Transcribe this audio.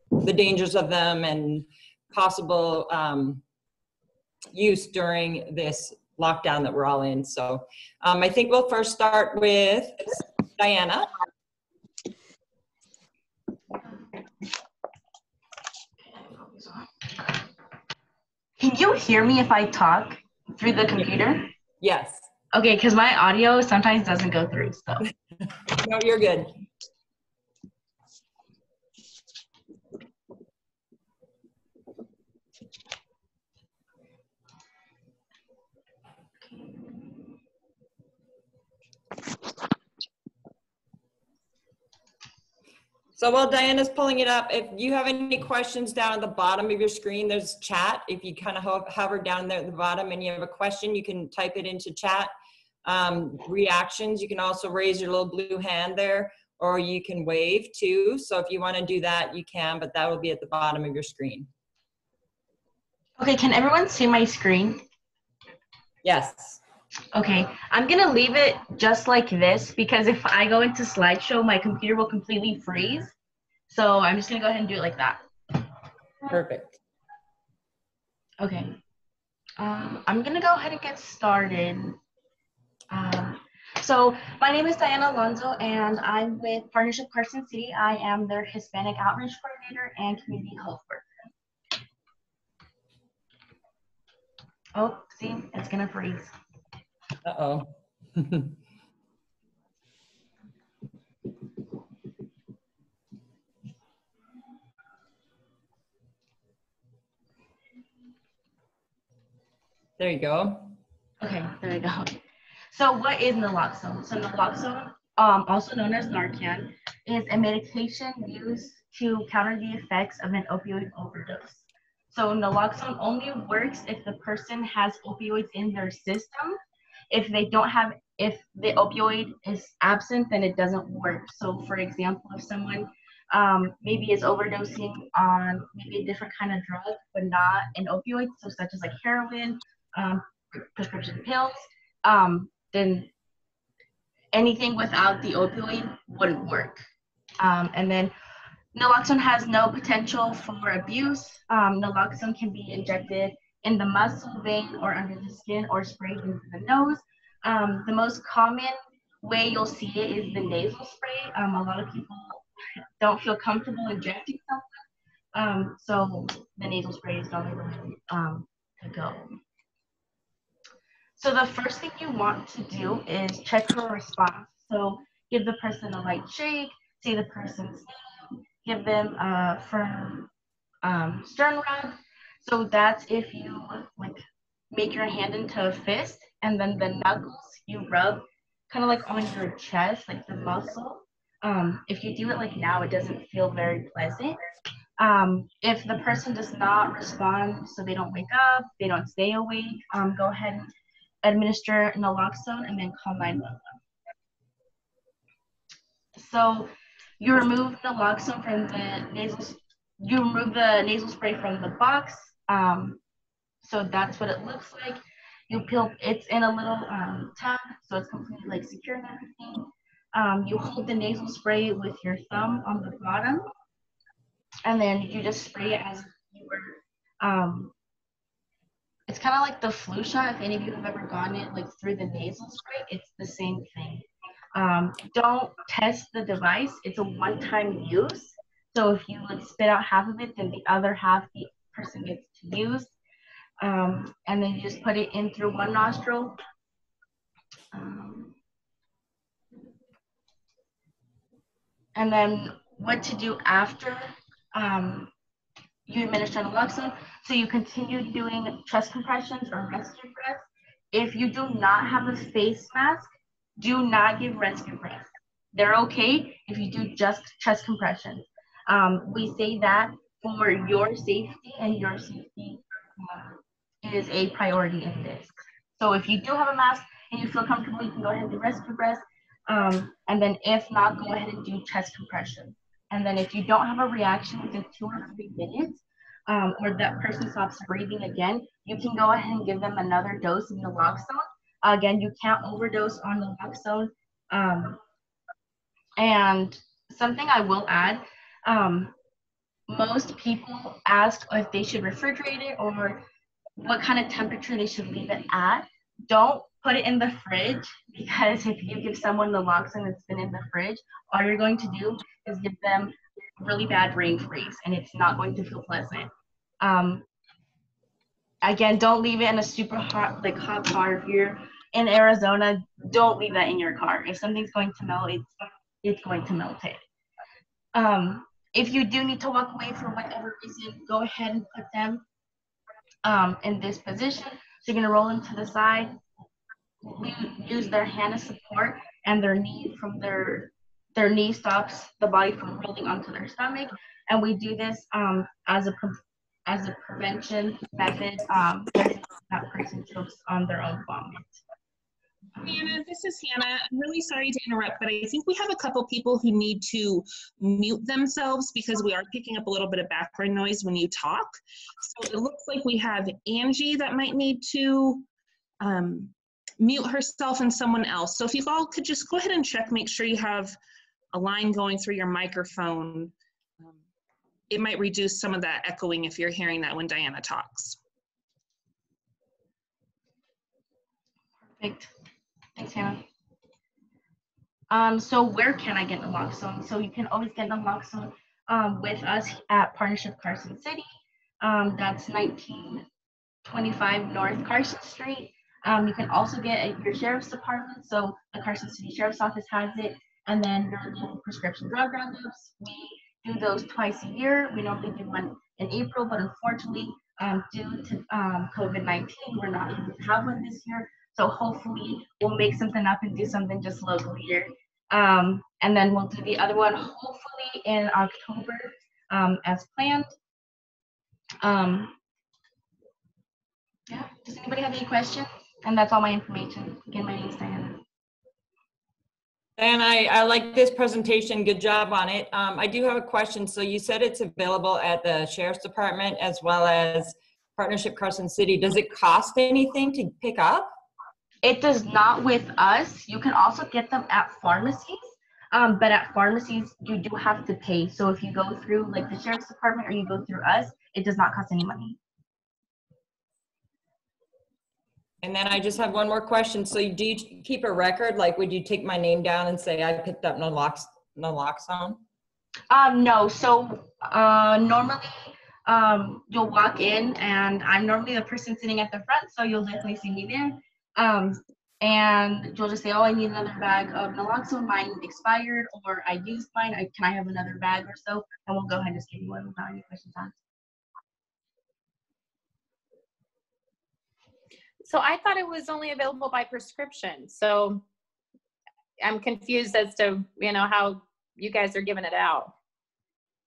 the dangers of them, and possible um, use during this lockdown that we're all in. So um, I think we'll first start with Diana. Can you hear me if I talk through the computer? Yes. Okay, because my audio sometimes doesn't go through. So No, you're good. So while Diana's pulling it up, if you have any questions down at the bottom of your screen, there's chat. If you kind of hover down there at the bottom and you have a question, you can type it into chat. Um, reactions, you can also raise your little blue hand there or you can wave too. So if you want to do that, you can, but that will be at the bottom of your screen. okay, can everyone see my screen? Yes. Okay, I'm gonna leave it just like this because if I go into slideshow, my computer will completely freeze. So I'm just gonna go ahead and do it like that. Perfect. Okay. Um, I'm gonna go ahead and get started. Um, so my name is Diana Alonso and I'm with Partnership Carson City. I am their Hispanic Outreach Coordinator and Community Health Worker. Oh, see, it's gonna freeze. Uh-oh. there you go. Okay, there you go. So what is naloxone? So naloxone, um, also known as Narcan, is a medication used to counter the effects of an opioid overdose. So naloxone only works if the person has opioids in their system. If they don't have, if the opioid is absent, then it doesn't work. So for example, if someone um, maybe is overdosing on maybe a different kind of drug, but not an opioid, so such as like heroin, um, prescription pills, um, then anything without the opioid wouldn't work. Um, and then naloxone has no potential for abuse. Um, naloxone can be injected in the muscle, vein, or under the skin, or sprayed into the nose. Um, the most common way you'll see it is the nasal spray. Um, a lot of people don't feel comfortable injecting something, um, so the nasal spray is the only way to go. So the first thing you want to do is check for response. So give the person a light shake, say the person's name, give them a firm um, stern rub. So that's if you like make your hand into a fist and then the knuckles you rub kind of like on your chest, like the muscle. Um, if you do it like now, it doesn't feel very pleasant. Um, if the person does not respond, so they don't wake up, they don't stay awake, um, go ahead and administer naloxone and then call 911. So you remove naloxone from the nasal, you remove the nasal spray from the box. Um, so that's what it looks like. You peel, it's in a little um, tub, so it's completely like secure and everything. Um, you hold the nasal spray with your thumb on the bottom, and then you just spray it as you were um, it's kind of like the flu shot. If any of you have ever gotten it like through the nasal spray, it's the same thing. Um, don't test the device. It's a one-time use. So if you like spit out half of it, then the other half the person gets to use. Um, and then you just put it in through one nostril. Um, and then what to do after um, you administer naloxone. So you continue doing chest compressions or rescue breaths. If you do not have a face mask, do not give rescue breaths. They're okay if you do just chest compressions. Um, we say that for your safety and your safety uh, is a priority in this. So if you do have a mask and you feel comfortable, you can go ahead and do rescue breaths. Um, and then if not, go ahead and do chest compression. And then if you don't have a reaction within two or three minutes, um, or that person stops breathing again, you can go ahead and give them another dose of naloxone. Again, you can't overdose on naloxone. Um, and something I will add, um, most people ask if they should refrigerate it or what kind of temperature they should leave it at. Don't put it in the fridge because if you give someone the naloxone that's been in the fridge, all you're going to do is give them really bad brain freeze and it's not going to feel pleasant. Um, again, don't leave it in a super hot, like hot car. If you're in Arizona, don't leave that in your car. If something's going to melt, it's it's going to melt it. Um, if you do need to walk away for whatever reason, go ahead and put them um, in this position. So you're gonna roll them to the side, use their hand as support, and their knee from their their knee stops the body from rolling onto their stomach. And we do this um, as a as a prevention method. Um, that person chokes on their own vomit. Hannah, this is Hannah. I'm really sorry to interrupt, but I think we have a couple people who need to mute themselves because we are picking up a little bit of background noise when you talk. So it looks like we have Angie that might need to um, mute herself and someone else. So if you all could just go ahead and check, make sure you have a line going through your microphone. Um, it might reduce some of that echoing if you're hearing that when Diana talks. Perfect. Thanks, Hannah. Um, so where can I get naloxone? So you can always get naloxone um, with us at Partnership Carson City. Um, that's 1925 North Carson Street. Um, you can also get at your sheriff's department. So the Carson City Sheriff's Office has it, and then your prescription drug roundups. We do those twice a year. We normally do one in April, but unfortunately, um, due to um, COVID-19, we're not able to have one this year. So hopefully we'll make something up and do something just local here. Um, and then we'll do the other one hopefully in October um, as planned. Um, yeah, does anybody have any questions? And that's all my information. Again, my name is Diana. And I, I like this presentation. Good job on it. Um, I do have a question. So you said it's available at the sheriff's department as well as Partnership Carson City. Does it cost anything to pick up? It does not with us. You can also get them at pharmacies. Um, but at pharmacies, you do have to pay. So if you go through like the sheriff's department or you go through us, it does not cost any money. And then I just have one more question. So do you keep a record? Like, would you take my name down and say I picked up nalox naloxone? Um, no. So uh, normally um, you'll walk in, and I'm normally the person sitting at the front, so you'll definitely see me there. Um, and you'll just say, "Oh, I need another bag of naloxone. Mine expired, or I used mine. I, can I have another bag or so?" And we'll go ahead and just give you one without any questions asked. So I thought it was only available by prescription. So I'm confused as to, you know, how you guys are giving it out.